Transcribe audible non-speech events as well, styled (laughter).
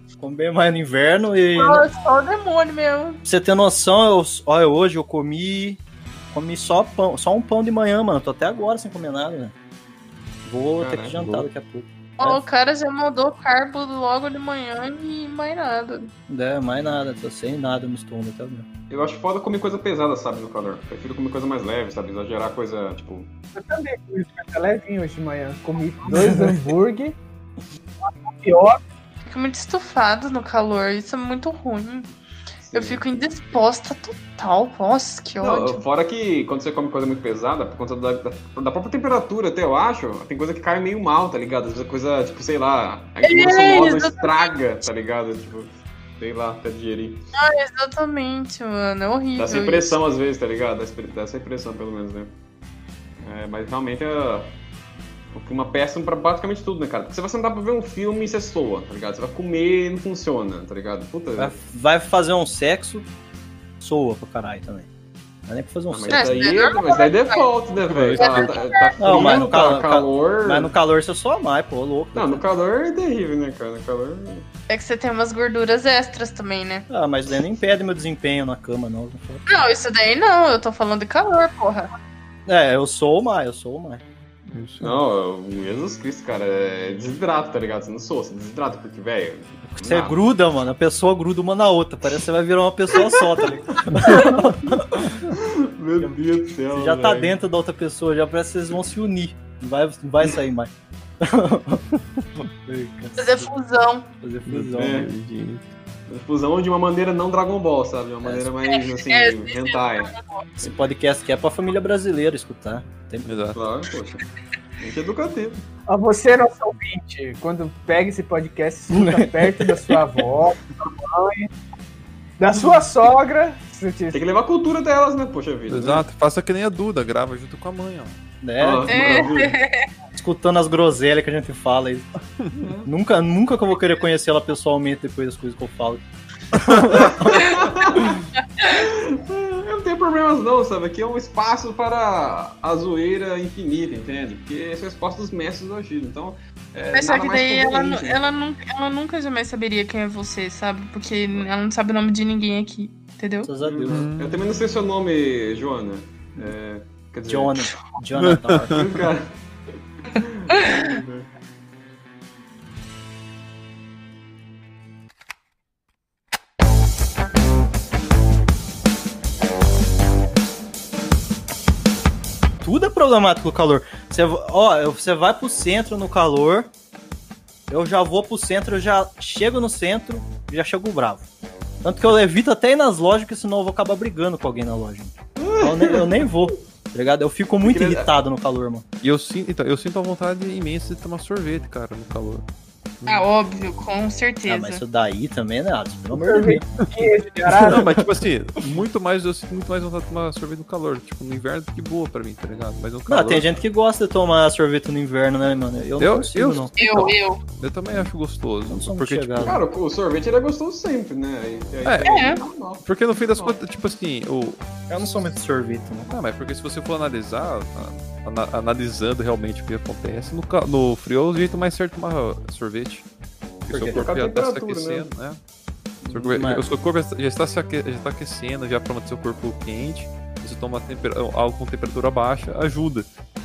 Como bem mais no inverno e... (laughs) Só- Só o demônio mesmo. Pra você ter noção, eu, olha, hoje eu comi. Comi só pão, só um pão de manhã, mano. Tô até agora sem comer nada, né? Vou ter Caraca, que jantar daqui a pouco. Ó, É. O cara já mandou carbo logo de manhã e mais nada. Não é mais nada, tô sem nada no estômago tá até agora. Eu acho foda comer coisa pesada, sabe, no calor. Prefiro comer coisa mais leve, sabe? Exagerar coisa, tipo. Eu também comi isso, mas é levinho hoje de manhã. Comi dois hambúrguer, uma tapioca. Fico muito estufado no calor, isso é muito ruim. Eu assim, fico indisposta total. Nossa, que Não, ódio. fora que quando você come coisa muito pesada, por conta da, da, da própria temperatura, até eu acho, tem coisa que cai meio mal, tá ligado? Às vezes a coisa, tipo, sei lá, a gordura É, moda exatamente. estraga, tá ligado? Tipo, sei lá, até digerir. Exatamente, mano. É Dá horrível. essa impressão às vezes, tá ligado? Dá essa- Dá essa impressão, pelo menos, né? É, mas realmente é o clima péssimo pra praticamente tudo, né, cara? Porque você vai sentar pra ver um filme e você soa, tá ligado? Você vai comer e não funciona, tá ligado? Puta, Vai, vai fazer um sexo, soa pra caralho também. Não é nem pra fazer um Ah, mas, sexo. daí, Não, isso é normal, mas daí é default, né, velho? Isso é Tá, tá, tá frio, Não, mas no tá calor- calor. Mas no calor você soa mais, pô, louco. Não, no calor é terrível, né, cara? No calor. É que você tem umas gorduras extras também, né? Ah, mas daí não impede meu desempenho na cama, não. Não, isso daí não, eu tô falando de calor, porra. É, eu sou mais, eu sou mais. Isso. Não, eu- Jesus Cristo, cara, é desidrato, tá ligado? Você não sou, você desidrata, porque, velho. Você não. gruda, mano, a pessoa gruda uma na outra. Parece que você vai virar uma pessoa só, tá ligado? Meu Deus do céu. Você já tá velho. dentro da outra pessoa, já parece que vocês vão se unir. Não vai, não vai sair mais. Fazer fusão. Fazer fusão. É. Fusão de uma maneira não Dragon Ball, sabe? De uma maneira mais, assim, é, hentai. Esse podcast que é pra família brasileira escutar. Tem... Exato. Claro, poxa. Muito educativo. A você, nosso ouvinte, quando pega esse podcast, escuta perto da sua avó, da sua mãe, da sua sogra. se você- Tem que levar a cultura delas, né? Poxa vida. né? Exato. Faça que nem a Duda, grava junto com a mãe, ó. Né? Ah, que É. maravilha. Escutando as groselhas que a gente fala aí. nunca, nunca que eu vou querer conhecer ela pessoalmente depois das coisas que eu falo. Eu não tenho problemas não, sabe? Aqui é um espaço para a zoeira infinita, entende? Porque esse é o espaço dos mestres do Oshiro, então... É, Mas só nada que mais daí ela, nu- conveniente, né? ela, nunca, ela nunca jamais saberia quem é você, sabe? Porque ela não sabe o nome de ninguém aqui, entendeu? Graças a Deus. Uhum. Eu também não sei seu nome, Joana. É, quer dizer... Johnny. Jonathan. Cara. Tudo é problemático com o calor. Você, ó, eu- você vai pro centro no calor. Eu já vou pro centro, eu já chego no centro, já chego bravo. Tanto que eu evito até ir nas lojas, porque senão eu vou acabar brigando com alguém na loja. Então, eu, nem, eu nem vou, tá ligado? Eu fico muito Porque- irritado no calor, mano. E eu sinto, então, eu sinto a vontade imensa de tomar sorvete, cara, no calor. Ah, óbvio, com Ah, certeza. mas isso daí também, né, Alisson? Pelo amor de Deus. Sorvete queijo, caralho. Não, mas tipo assim, muito mais, eu sinto muito mais vontade de tomar sorvete no calor. Tipo, no inverno que boa pra mim, tá ligado? Mas no calor. Não, tem gente que gosta de tomar sorvete no inverno, né, mano? Eu não Eu- consigo, eu- não. Eu, eu. Eu também acho gostoso. Não sou muito porque, tipo, chegado. (laughs) Cara, o sorvete ele é gostoso sempre, né? E- e- É. É. normal. porque no fim das Não. contas, tipo assim, o. Eu não sou muito de sorvete, não. Ah, mas porque se você for analisar, a- ana- analisando realmente o que acontece, no, ca- no frio é o jeito mais certo de tomar sorvete. Porque Por quê? o seu corpo Por já causa da tá se temperatura, aquecendo, né? Seu corpo- Mas- O seu corpo já está, se aque- já está aquecendo, já pronto seu corpo quente. Você toma tempera- algo com temperatura baixa, ajuda